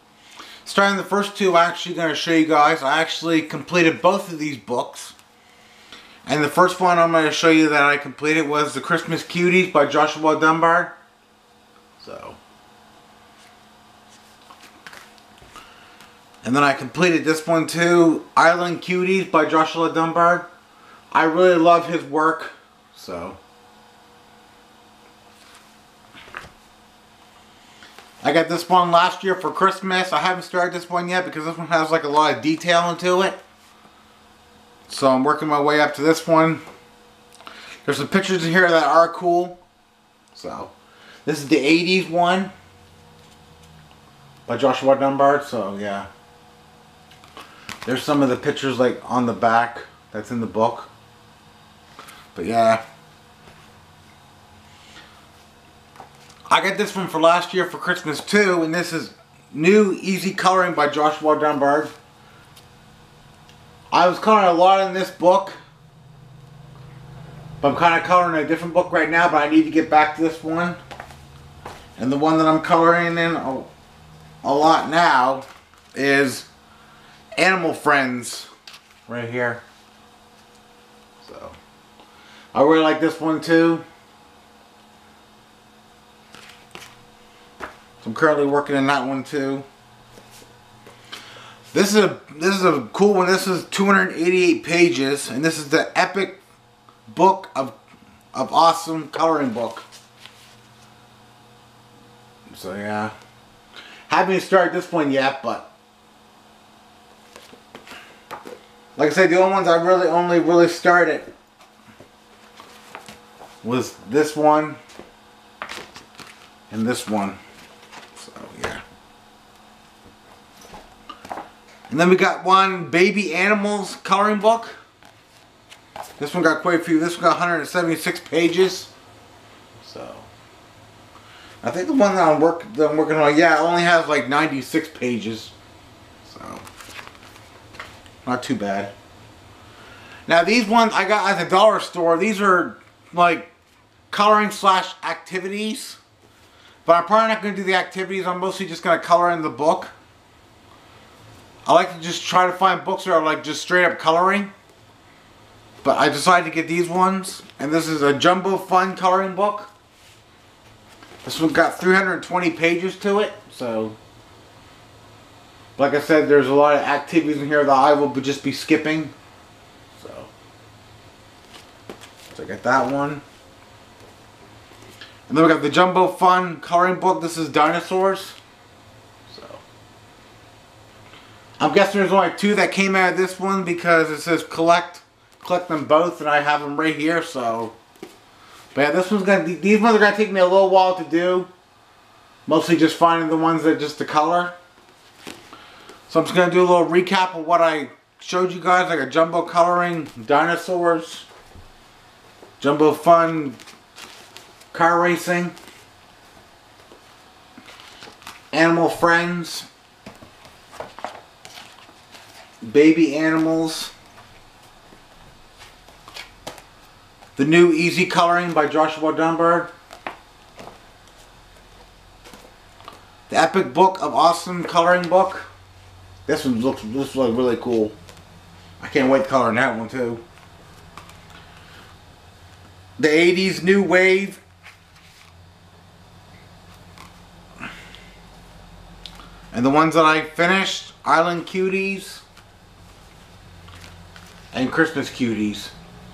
Starting the first two, I'm actually going to show you guys. I actually completed both of these books. And the first one I'm going to show you that I completed was The Christmas Cuties by Joshua Dunbar. So. And then I completed this one too, Island Cuties by Joshua Dunbar. I really love his work, so. I got this one last year for Christmas. I haven't started this one yet because this one has like a lot of detail into it. So I'm working my way up to this one. There's some pictures in here that are cool. So this is the 80s one by Joshua Dunbar. So yeah. There's some of the pictures like on the back that's in the book. But yeah. I got this one for last year for Christmas too, and this is New Easy Coloring by Joshua Dunbar. I was coloring a lot in this book, but I'm kind of coloring a different book right now, but I need to get back to this one. And the one that I'm coloring in a, a lot now is Animal Friends right here. So, I really like this one too. So I'm currently working on that one too. This is a this is a cool one. This is 288 pages, and this is the epic book of of awesome coloring book. So yeah, haven't started this one yet, but like I said, the only ones I really only really started was this one and this one. And then we got one baby animals coloring book. This one got quite a few. This one got 176 pages. So I think the one that I'm work that I'm working on, yeah, only has like 96 pages. So not too bad. Now these ones I got at the dollar store. These are like coloring slash activities. But I'm probably not going to do the activities. I'm mostly just going to color in the book. I like to just try to find books that are like just straight up coloring. But I decided to get these ones. And this is a Jumbo Fun coloring book. This one got 320 pages to it. So, like I said, there's a lot of activities in here that I will just be skipping. So, so I got that one. And then we got the Jumbo Fun coloring book. This is dinosaurs. So I'm guessing there's only two that came out of this one because it says collect, collect them both, and I have them right here. So, but yeah, this one's gonna. These ones are gonna take me a little while to do. Mostly just finding the ones that just the color. So I'm just gonna do a little recap of what I showed you guys, like a jumbo coloring, dinosaurs, jumbo fun, car racing, animal friends baby animals. The new Easy Coloring by Joshua Dunbar. The Epic Book of Awesome Coloring Book. This one looks this looks really cool. I can't wait to color that one too. The 80s New Wave. And the ones that I finished, Island Cuties and Christmas cuties.